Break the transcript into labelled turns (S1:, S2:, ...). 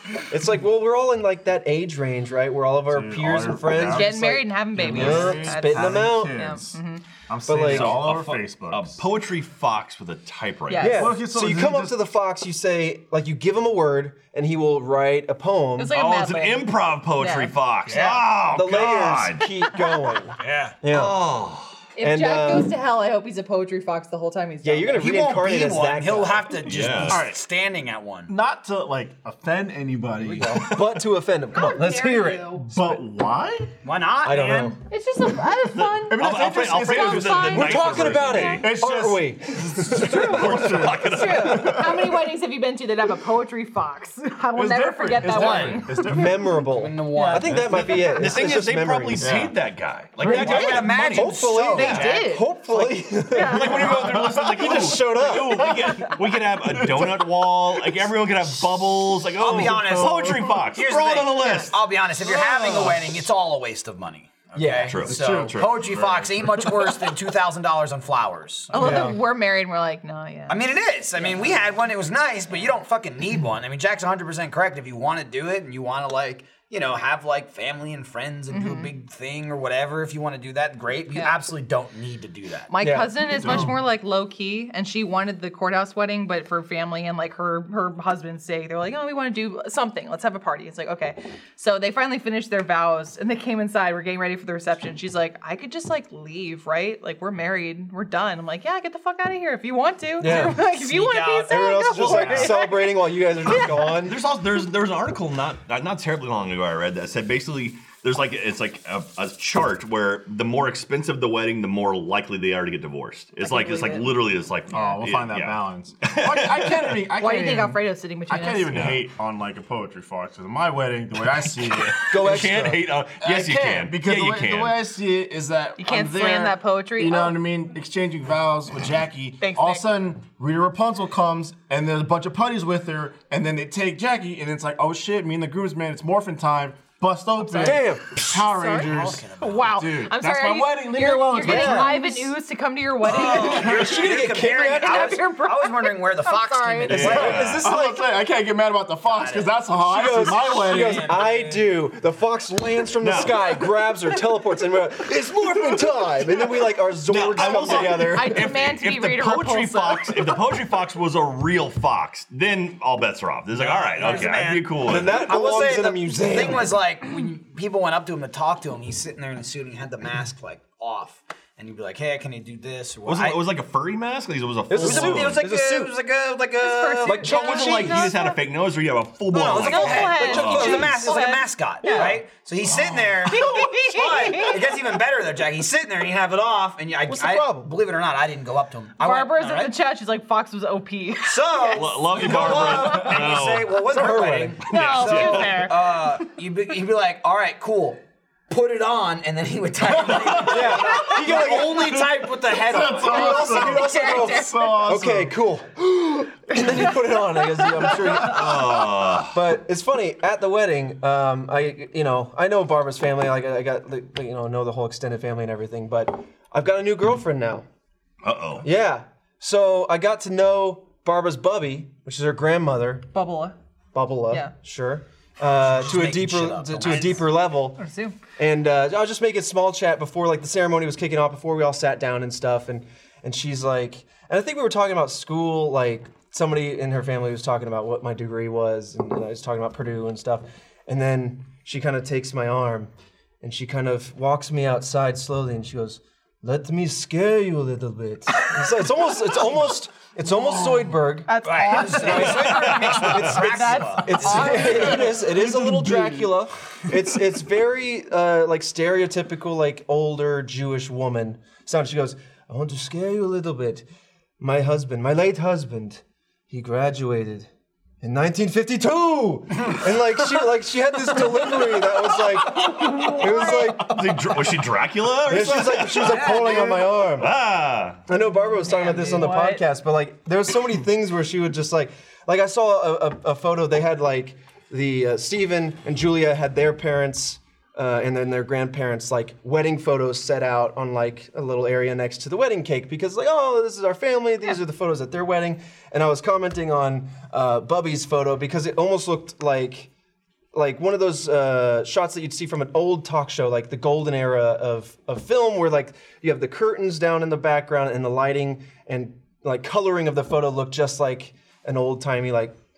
S1: like well, we're all in like that age range, right? Where all of our
S2: Dude,
S1: peers
S2: all
S1: and
S2: your-
S1: friends
S2: yeah.
S1: just,
S3: Getting
S1: like,
S3: married and having babies.
S1: Yep,
S3: That's-
S1: spitting them out.
S2: Kids.
S3: Yeah,
S2: I'm saying
S1: like,
S2: it all
S4: a
S2: over
S4: fu-
S2: Facebook.
S4: A poetry fox with a typewriter.
S3: Yeah.
S1: Yeah.
S2: Well, okay,
S1: so,
S2: so
S1: you
S2: is
S1: come
S2: it
S1: up
S2: just-
S1: to the fox, you say like you give him a word, and he will write a poem.
S3: It's like a
S4: Oh,
S3: Mad
S4: it's an
S3: Lib.
S4: improv poetry
S3: Yeah.
S4: fox.
S1: the
S4: Oh, God.
S1: layers keep going.
S4: Yeah.
S1: Yeah.
S4: Oh.
S3: If
S1: And,
S3: Jack
S1: uh,
S3: goes to hell, I hope he's a poetry fox the whole time he's
S1: yeah,
S3: down
S1: you're gonna
S5: he won't
S1: reincarnate
S5: be
S1: as
S5: one.
S1: that
S5: He'll
S1: guy.
S5: have to just
S4: Yeah.
S5: be
S4: All right.
S5: standing at one.
S2: Not to like offend anybody,
S1: but to offend him. Come on, let's hear it.
S2: but why?
S5: Why not?
S1: I don't
S5: man?
S1: know.
S3: It's just a, a fun.
S2: I mean, that's
S4: I'll, I'll,
S2: interesting.
S4: I'll,
S2: It's
S4: I'll,
S3: just-
S4: the
S1: We're
S4: nicer
S1: talking
S4: version
S1: about
S4: of
S1: it,
S4: me.
S2: It's
S1: aren't
S2: just-
S1: we?
S3: true. How many weddings have you been to that have a poetry fox? I will
S2: It's
S3: never
S2: different.
S3: forget
S2: It's
S3: that
S2: different.
S3: one.
S2: It's different.
S1: Memorable. I think that might be it.
S4: The
S1: It's-
S4: thing
S1: it's
S4: is,
S1: just
S4: they probably
S1: memories.
S4: paid that guy. Like, that
S5: I
S4: guy
S5: would
S4: got money.
S5: imagine.
S1: Hopefully,
S5: so,
S3: They
S5: Jack.
S3: did.
S1: Hopefully,
S4: Like, when you go out there listening, like, he
S1: just showed
S4: Like,
S1: up.
S4: oh, we, could, we could have a donut wall. Like, everyone could have bubbles. Like, oh,
S5: I'll be honest.
S4: poetry fox.
S5: Here's
S4: Throw
S5: the
S4: it
S5: thing.
S4: on the list.
S5: I'll be honest. If you're having a wedding, it's all a waste of money. Okay?
S1: Yeah,
S4: true. It's
S5: So
S4: true, true.
S5: poetry fox ain't much worse than two thousand dollars on flowers.
S3: I love that we're married and we're like, no, yeah.
S5: I mean, it is. I mean, we had one. It was nice, but you don't fucking need one. I mean, Jack's 100% correct. If you want to do it and you want to, like, you know, have, like, family and friends and do a big thing or whatever, if you want to do that, great. You absolutely don't need to do that.
S3: My
S1: Yeah.
S3: cousin is
S2: Oh.
S3: much more like low key, and she wanted the courthouse wedding, but for family and like her her husband's sake, they're like, oh, we want to do something. Let's have a party. It's like okay. So they finally finished their vows, and they came inside. We're getting ready for the reception. She's like, I could just like leave, right? Like we're married, we're done. I'm like, yeah, get the fuck out of here if you want to.
S1: Yeah.
S3: Like, if you
S5: Sneak
S3: want to be
S5: out.
S3: inside,
S1: everyone else
S3: go
S1: is just
S3: for
S1: like
S3: it.
S1: celebrating while you guys are just gone.
S4: There's also there's there was an article not not terribly long ago I read that said basically there's like it's like a, a chart where the more expensive the wedding, the more likely they are to get divorced. It's like it's
S3: believe
S4: like
S3: it.
S4: literally it's like
S2: Oh, we'll
S4: yeah,
S2: find that
S4: yeah.
S2: balance. I, I can't even. I
S3: Why
S2: can't
S3: do you think
S2: even-
S3: Alfredo's sitting between
S2: I can't
S3: us?
S2: even hate on like a poetry fox because my wedding, the way I see it,
S1: Go
S4: You
S1: extra.
S4: can't hate on. Yes,
S2: I
S4: you can.
S2: because
S4: yeah,
S2: the,
S4: you
S2: way,
S4: can.
S2: the way I see it is that
S3: You can't
S2: I'm there,
S3: slam that poetry.
S2: You know
S3: Oh.
S2: what I mean? Exchanging vows with Jackie.
S3: Thanks,
S2: All of a
S3: Nick.
S2: sudden, Rita Rapunzel comes, and there's a bunch of putties with her, and then they take Jackie, and it's like, oh shit, me and the groomsman, it's morphin' time. Bust open.
S1: Damn.
S2: Power Rangers.
S3: Wow.
S2: Dude,
S3: I'm
S2: that's
S3: sorry.
S2: my
S3: are you-
S2: wedding. Leave me
S3: you're-
S2: alone. Oh.
S3: You're
S2: It's my
S3: getting
S2: wedding.
S3: live and ooze to come to your wedding.
S1: Is she gonna get
S5: Comparing-
S1: kidnapped?
S5: I
S3: Kidnap
S5: was,
S3: your brother.
S5: I was wondering where the
S3: I'm
S5: fox came
S3: sorry.
S5: into this.
S1: Like, is this
S2: I'm
S1: like?
S2: like, I can't get mad about the fox because that's how I
S1: She goes,
S2: see my
S1: she
S2: wedding.
S1: goes, I do. The fox lands from the sky, grabs her, teleports, and we're like, it's morphin' time. And then we like our zords
S4: I will
S1: come
S4: say-
S1: together.
S3: I demand to be
S4: if the
S3: Rita
S4: poetry
S3: Repulsa.
S4: fox, if the poetry fox was a real fox, then all bets are off. It's like, all right, okay, I'd be cool.
S1: and that
S5: I will
S1: belongs
S5: say
S1: in
S5: the
S1: a museum.
S5: thing was like when people went up to him to talk to him, he's sitting there in the suit and he had the mask like off, and he'd be like, "Hey, can you do this?or what?"
S4: was
S5: I-
S4: it, was it like a furry mask? Like, it was a full
S1: was a suit.
S5: It was like
S1: There's a
S5: a,
S1: suit.
S5: it was like a like
S3: first
S5: a
S3: suit.
S5: like
S4: It wasn't like you just had a fake nose, or you have a full blown.
S5: No, it's
S4: like,
S5: like a full
S3: full
S5: head.
S3: head.
S5: Like Chuck E. Cheese. It was a mask. It was like a
S3: Full head.
S5: mascot, right? So he's sitting there. but it gets even better though, Jack. He's sitting there and you have it off. And I,
S1: What's the
S5: I-
S1: problem?
S5: Believe it or not, I didn't go up to him. I went,
S3: Barbara's
S5: "All
S3: in
S5: right."
S3: the chat. She's like, Fox was OP. no,
S5: So
S4: Lo- love you,
S5: go up
S4: Barbara.
S5: And you
S4: No.
S5: say, "Well, it wasn't her wedding."
S3: she was there.
S2: Oh.
S5: Uh, you'd, be, you'd be like, "All right, cool." Put it on, and then he would type.
S1: yeah. You get like a-
S5: only type with the head
S2: That's
S5: on.
S2: awesome.
S1: you also go,
S2: So awesome.
S1: Okay, cool. and then you put it on. I guess yeah, I'm sure. You,
S4: Oh,
S1: But it's funny at the wedding. Um, I you know I know Barbara's family. Like I got like, you know know the whole extended family and everything. But I've got a new girlfriend now.
S4: Uh oh.
S1: Yeah. So I got to know Barbara's bubby, which is her grandmother,
S3: Bubble.
S1: Bubba.
S3: Yeah.
S1: Sure. Uh, to a
S5: making shit
S1: deeper
S5: up,
S1: to,
S5: don't
S1: to a
S5: worry.
S1: deeper level.
S3: Zoom.
S1: And uh, I was just making small chat before like the ceremony was kicking off, before we all sat down and stuff. And and she's like, and I think we were talking about school. Like somebody in her family was talking about what my degree was, and, and I was talking about Purdue and stuff. And then she kind of takes my arm, and she kind of walks me outside slowly, and she goes, "Let me scare you a little bit." it's, it's almost, it's almost, it's almost Zoidberg.
S3: That's awesome. That's
S1: It's it is it is a little Dracula. It's it's very uh, like stereotypical like older Jewish woman sound. She goes, I want to scare you a little bit. My husband, my late husband, he graduated in 1952, and like she like she had this delivery that was like it was like
S4: Was, he Dr- was she Dracula or
S1: and she
S4: something?
S1: was like she was like pulling on my arm.
S4: Ah.
S1: I know Barbara was talking about this on the
S3: What?
S1: podcast, but like there was so many things where she would just like, like I saw a, a, a photo they had like the uh, Stephen and Julia had their parents uh, and then their grandparents like wedding photos set out on like a little area next to the wedding cake because like oh this is our family these are the photos at their wedding and I was commenting on uh, Bubby's photo because it almost looked like like one of those uh, shots that you'd see from an old talk show, like the golden era of, of film, where like you have the curtains down in the background and the lighting and like coloring of the photo look just like an old timey like